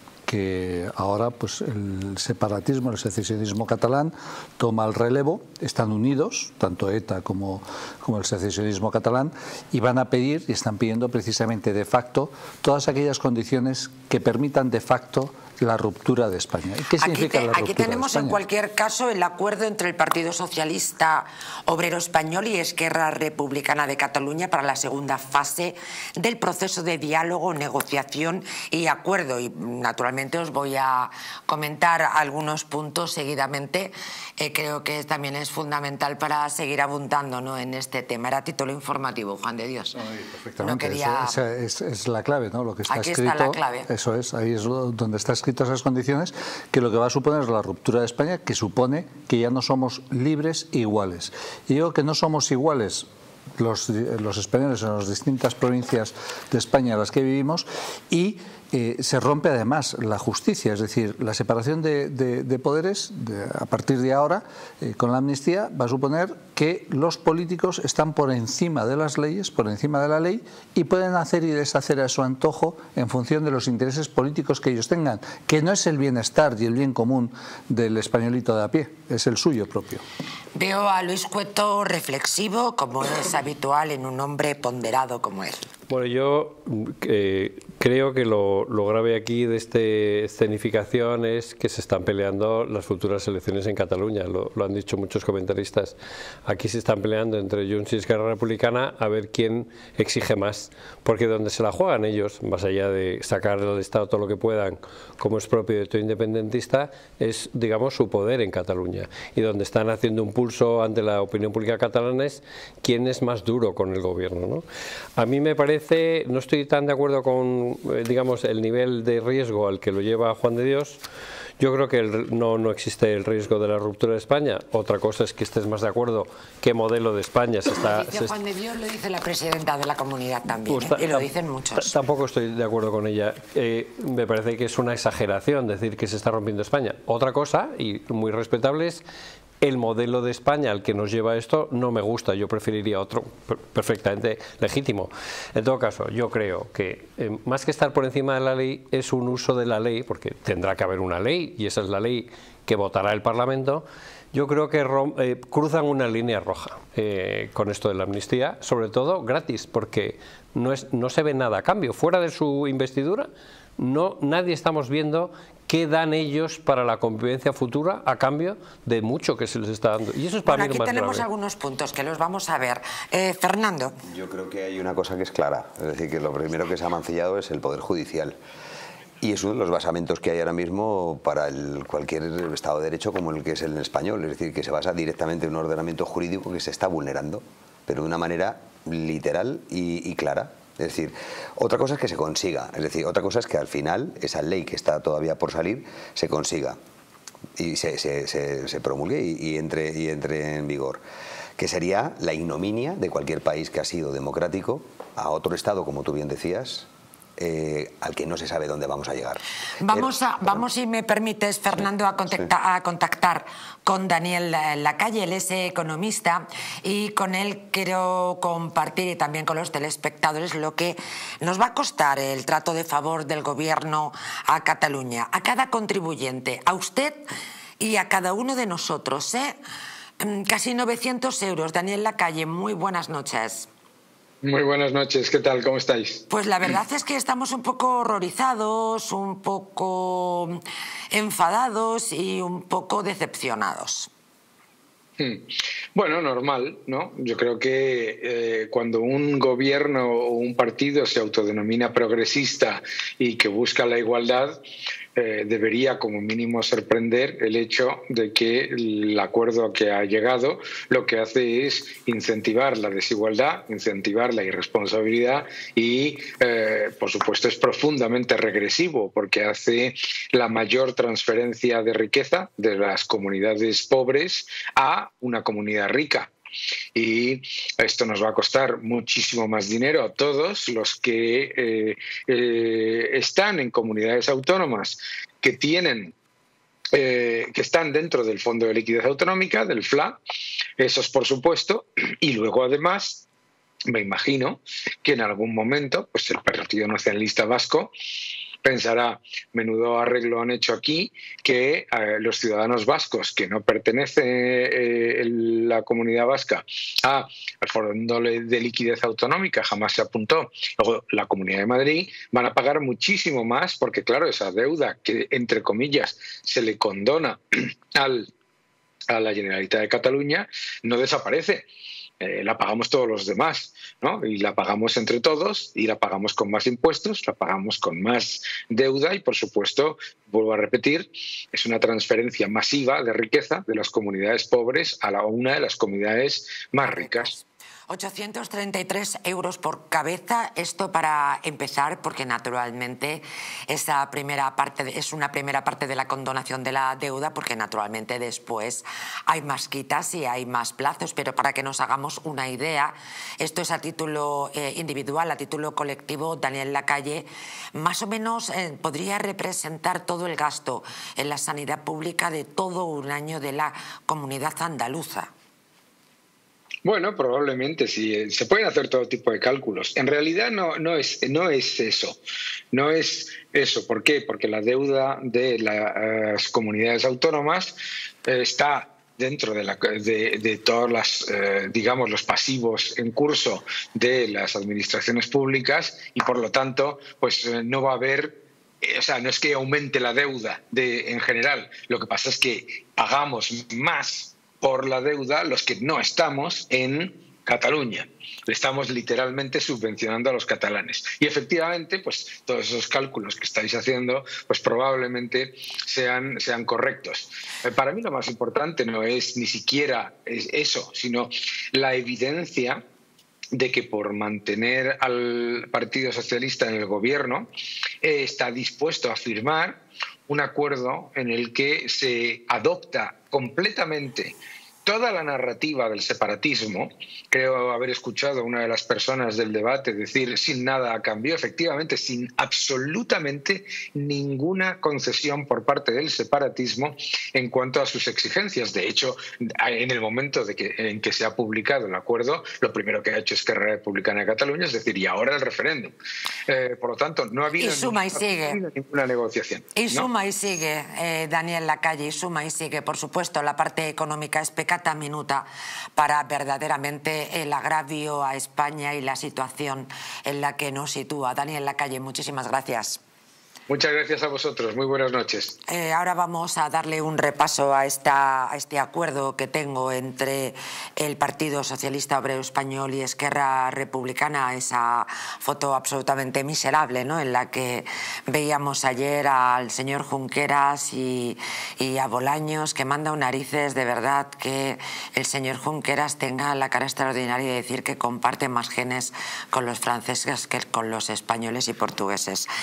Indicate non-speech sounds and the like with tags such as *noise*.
que ahora pues el separatismo, el secesionismo catalán toma el relevo, están unidos, tanto ETA como, como el secesionismo catalán, y van a pedir, y están pidiendo precisamente de facto, todas aquellas condiciones que permitan de facto la ruptura de España. ¿Qué significa aquí, la ruptura aquí tenemos en cualquier caso el acuerdo entre el Partido Socialista Obrero Español y Esquerra Republicana de Cataluña para la segunda fase del proceso de diálogo, negociación y acuerdo. Y naturalmente os voy a comentar algunos puntos seguidamente. Eh, creo que también es fundamental para seguir abundando ¿no? en este tema. Era título informativo, Juan de Dios. No, quería... es, la clave, ¿no? Lo que está aquí escrito. Está la clave. Eso es, ahí es donde está escrito escritas esas condiciones, que lo que va a suponer es la ruptura de España, que supone que ya no somos libres e iguales. Y digo que no somos iguales los, los españoles en las distintas provincias de España en las que vivimos y eh, se rompe además la justicia, es decir, la separación de, poderes a partir de ahora eh, con la amnistía va a suponer que los políticos están por encima de las leyes, por encima de la ley y pueden hacer y deshacer a su antojo en función de los intereses políticos que ellos tengan, que no es el bienestar y el bien común del españolito de a pie, es el suyo propio. Veo a Luis Cueto reflexivo, como es habitual en un hombre ponderado como él. Bueno, yo eh, Creo que lo, grave aquí de esta escenificación es que se están peleando las futuras elecciones en Cataluña. Lo, han dicho muchos comentaristas. Aquí se están peleando entre Junts y Esquerra Republicana a ver quién exige más. Porque donde se la juegan ellos, más allá de sacar del Estado todo lo que puedan, como es propio de todo independentista, es, digamos, su poder en Cataluña. Y donde están haciendo un pulso ante la opinión pública catalana es quién es más duro con el gobierno. ¿no? A mí me parece, no estoy tan de acuerdo con, eh, digamos, el nivel de riesgo al que lo lleva Juan de Dios. Yo creo que no, no existe el riesgo de la ruptura de España. Otra cosa es que estés más de acuerdo qué modelo de España se está... Lo dice Juan de Dios, lo dice la presidenta de la comunidad también, pues ¿eh? y lo dicen muchos. Tampoco estoy de acuerdo con ella. Eh, me parece que es una exageración decir que se está rompiendo España. Otra cosa, y muy respetable, es el modelo de España al que nos lleva esto no me gusta, yo preferiría otro perfectamente legítimo. En todo caso, yo creo que eh, más que estar por encima de la ley es un uso de la ley, porque tendrá que haber una ley y esa es la ley que votará el Parlamento. Yo creo que eh, cruzan una línea roja eh, con esto de la amnistía, sobre todo gratis, porque no, es, no se ve nada a cambio. Fuera de su investidura, no, nadie estamos viendo qué dan ellos para la convivencia futura a cambio de mucho que se les está dando. Y eso es para aquí tenemos algunos puntos que los vamos a ver. Eh, Fernando. Yo creo que hay una cosa que es clara, es decir, que lo primero que se ha mancillado es el Poder Judicial. Y es uno de los basamentos que hay ahora mismo para el, cualquier Estado de Derecho como el que es el español, es decir, que se basa directamente en un ordenamiento jurídico que se está vulnerando, pero de una manera literal y clara. Es decir, otra cosa es que se consiga, es decir, otra cosa es que al final esa ley que está todavía por salir se consiga y se, se, promulgue y, entre, y entre en vigor, que sería la ignominia de cualquier país que ha sido democrático a otro Estado, como tú bien decías, eh, al que no se sabe dónde vamos a llegar. Vamos, a, vamos si me permites, Fernando, a, a contactar con Daniel Lacalle, él es economista, y con él quiero compartir y también con los telespectadores lo que nos va a costar el trato de favor del Gobierno a Cataluña, a cada contribuyente, a usted y a cada uno de nosotros. ¿eh? Mm, casi 900 euros. Daniel Lacalle, muy buenas noches. Muy buenas noches, ¿qué tal? ¿Cómo estáis? Pues la verdad es que estamos un poco horrorizados, un poco enfadados y un poco decepcionados. Hmm. Bueno, normal, ¿no? Yo creo que eh, cuando un gobierno o un partido se autodenomina progresista y que busca la igualdad, eh, debería como mínimo sorprender el hecho de que el acuerdo que ha llegado lo que hace es incentivar la desigualdad, incentivar la irresponsabilidad y, eh, por supuesto, es profundamente regresivo porque hace la mayor transferencia de riqueza de las comunidades pobres a una comunidad rica y esto nos va a costar muchísimo más dinero a todos los que eh, eh, están en comunidades autónomas que tienen eh, que están dentro del Fondo de Liquidez Autonómica, del FLA, esos por supuesto, y luego además me imagino que en algún momento pues el Partido Nacionalista Vasco pensará, menudo arreglo han hecho aquí, que eh, los ciudadanos vascos que no pertenecen eh, la comunidad vasca a, al Fondo de Liquidez Autonómica, jamás se apuntó, luego la Comunidad de Madrid, van a pagar muchísimo más porque, claro, esa deuda que, entre comillas, se le condona *clears throat* al, a la Generalitat de Cataluña, no desaparece. Eh, la pagamos todos los demás, ¿no? Y la pagamos entre todos y la pagamos con más impuestos, la pagamos con más deuda y, por supuesto, vuelvo a repetir, es una transferencia masiva de riqueza de las comunidades pobres a una de las comunidades más ricas. 833 euros por cabeza, esto para empezar, porque naturalmente esa primera parte es una primera parte de la condonación de la deuda, porque naturalmente después hay más quitas y hay más plazos, pero para que nos hagamos una idea, esto es a título eh, individual, a título colectivo, Daniel Lacalle, más o menos eh, podría representar todo el gasto en la sanidad pública de todo un año de la comunidad andaluza. Bueno, probablemente sí. Eh, se pueden hacer todo tipo de cálculos. En realidad no, no, es, no es eso. No es eso. ¿Por qué? Porque la deuda de las comunidades autónomas eh, está dentro de, la, de, todos las, eh, digamos, los pasivos en curso de las administraciones públicas y por lo tanto, pues eh, no va a haber o sea, no es que aumente la deuda de, en general, lo que pasa es que pagamos más por la deuda los que no estamos en Cataluña. Le estamos literalmente subvencionando a los catalanes. Y efectivamente, pues todos esos cálculos que estáis haciendo, pues probablemente sean, sean correctos. Eh, para mí lo más importante no es ni siquiera eso, sino la evidencia de que por mantener al Partido Socialista en el gobierno eh, está dispuesto a firmar un acuerdo en el que se adopta completamente toda la narrativa del separatismo, creo haber escuchado a una de las personas del debate decir sin nada a cambio, efectivamente, sin absolutamente ninguna concesión por parte del separatismo en cuanto a sus exigencias. De hecho, en el momento de que, en que se ha publicado el acuerdo, lo primero que ha hecho es que Republicana de Cataluña, es decir, y ahora el referéndum. Eh, por lo tanto, no ha habido, ninguna, negociación. Y suma y sigue, eh, Daniel Lacalle, y suma y sigue, por supuesto, la parte económica es pecado minuta para verdaderamente el agravio a España y la situación en la que nos sitúa. Daniel Lacalle, muchísimas gracias. Muchas gracias a vosotros. Muy buenas noches. Eh, ahora vamos a darle un repaso a, esta, a este acuerdo que tengo entre el Partido Socialista Obrero Español y Esquerra Republicana, esa foto absolutamente miserable ¿no? en la que veíamos ayer al señor Junqueras y, y a Bolaños, que manda un narices de verdad que el señor Junqueras tenga la cara extraordinaria de decir que comparte más genes con los franceses que con los españoles y portugueses.